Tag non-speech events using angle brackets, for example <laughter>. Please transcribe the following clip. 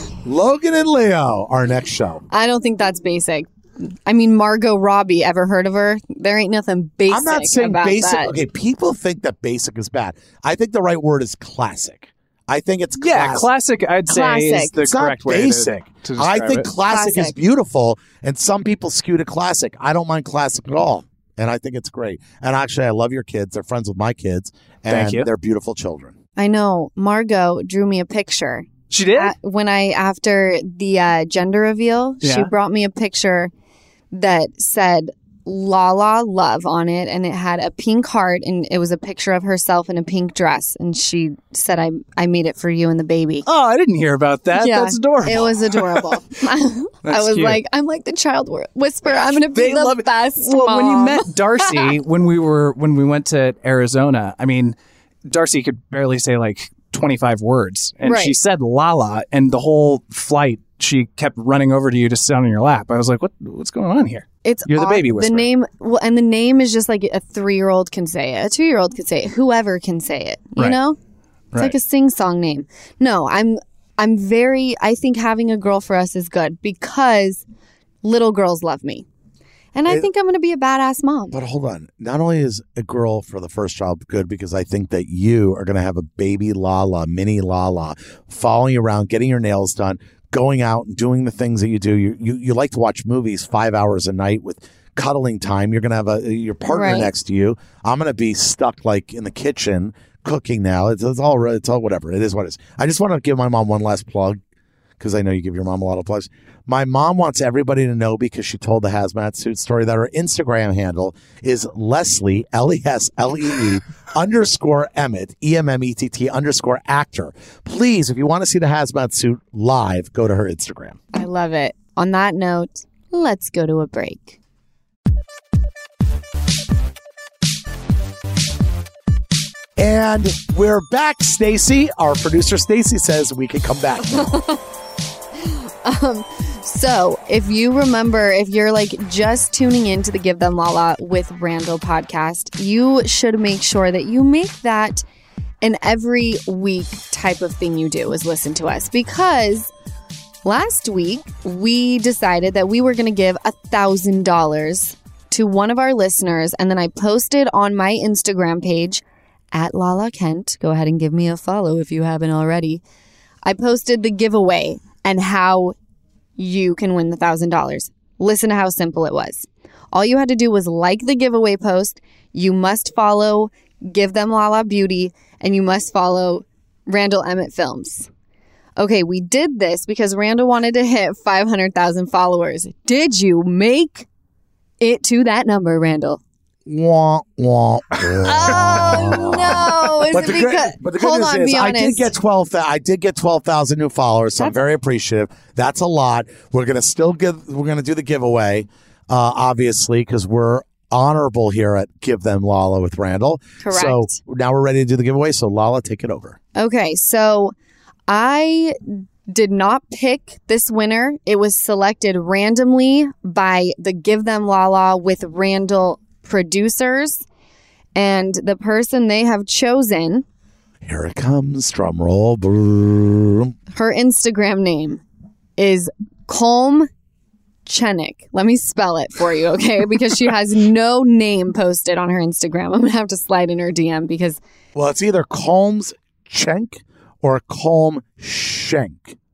Logan and Leo, our next show. I don't think that's basic. I mean, Margot Robbie. Ever heard of her? There ain't nothing basic. I'm not saying about basic. That. Okay, people think that basic is bad. I think the right word is classic. I think it's Yeah, classic. classic. I'd say is Classic. the it's correct not way to- basic. to, describe I think it. classic, is Classic. beautiful, and some people skew to classic. I don't mind classic at all, and I think it's great. And actually, I love your kids. They're friends with my kids, and Thank you. they're beautiful children. I know. Margot drew me a picture she did. At- when I after the uh, gender reveal. She Yeah. brought me a picture that said "La La Love" on it, and it had a pink heart, and it was a picture of herself in a pink dress. And she said, "I I made it for you and the baby." oh, I didn't hear about that. Yeah. That's adorable. It was <laughs> adorable. I was cute. like, I'm like the child whi- whisperer. I'm gonna be They the love it. best. Well, when you mom. met <laughs> Darcy, when we were when we went to Arizona, I mean, Darcy could barely say like twenty five words, and Right. she said "Lala," and the whole flight she kept running over to you to sit on your lap. I was like, "What? What's going on here?" It's You're the aw- baby The whisperer. name, well, and the name is just like a three-year-old can say it, a two-year-old can say it, whoever can say it. You Right. know, it's Right. like a sing-song name. No, I'm. I'm very, I think having a girl for us is good because little girls love me. And I It- think I'm going to be a badass mom. But hold on. Not only is a girl for the first child good because I think that you are going to have a baby Lala, mini Lala, following you around, getting your nails done, going out and doing the things that you do. You you, you like to watch movies five hours a night with cuddling time. You're going to have a your partner Right. next to you. I'm going to be stuck like in the kitchen cooking now. It's, it's all it's all whatever. It is what it is. I just want to give my mom one last plug because I know you give your mom a lot of plugs. My mom wants everybody to know because she told the hazmat suit story that her Instagram handle is Leslie L E S L E E <laughs> underscore Emmett E M M E T T underscore actor. Please, if you want to see the hazmat suit live, go to her Instagram. I love it. On that note, let's go to a break. And we're back, Stacy. Our producer Stacy says we can come <laughs> back. So, if you remember, if you're like just tuning in to the Give Them Lala with Randall podcast, you should make sure that you make that an every week type of thing you do is listen to us because last week we decided that we were going to give a thousand dollars to one of our listeners, and then I posted on my Instagram page at Lala Kent. Go ahead and give me a follow if you haven't already. I posted the giveaway and how you can win the thousand dollars. Listen to how simple it was. All you had to do was like the giveaway post. You must follow Give Them La La Beauty and you must follow Randall Emmett Films. Okay, we did this because Randall wanted to hit 500,000 followers. Did you make it to that number, <laughs> Randall? wah, wah, wah. Oh no! Is But the, it good, because, but the good hold news on, is, be I honest. did get twelve. thou- I did get twelve thousand new followers, so I'm very appreciative. That's a lot. We're gonna still give. We're gonna do the giveaway, uh, obviously, because we're honorable here at Give Them Lala with Randall. So Correct. now we're ready to do the giveaway. So Lala, take it over. Okay, so I did not pick this winner. It was selected randomly by the Give Them La La with Randall producers. And the person they have chosen, Here it comes. Drum roll. Brrrr. her Instagram name is Colm Chenik. Let me spell it for you, okay? Because she has no name posted on her Instagram. I'm going to have to slide in her DM because Well, it's either Colm's Chenk or Colm Shenk.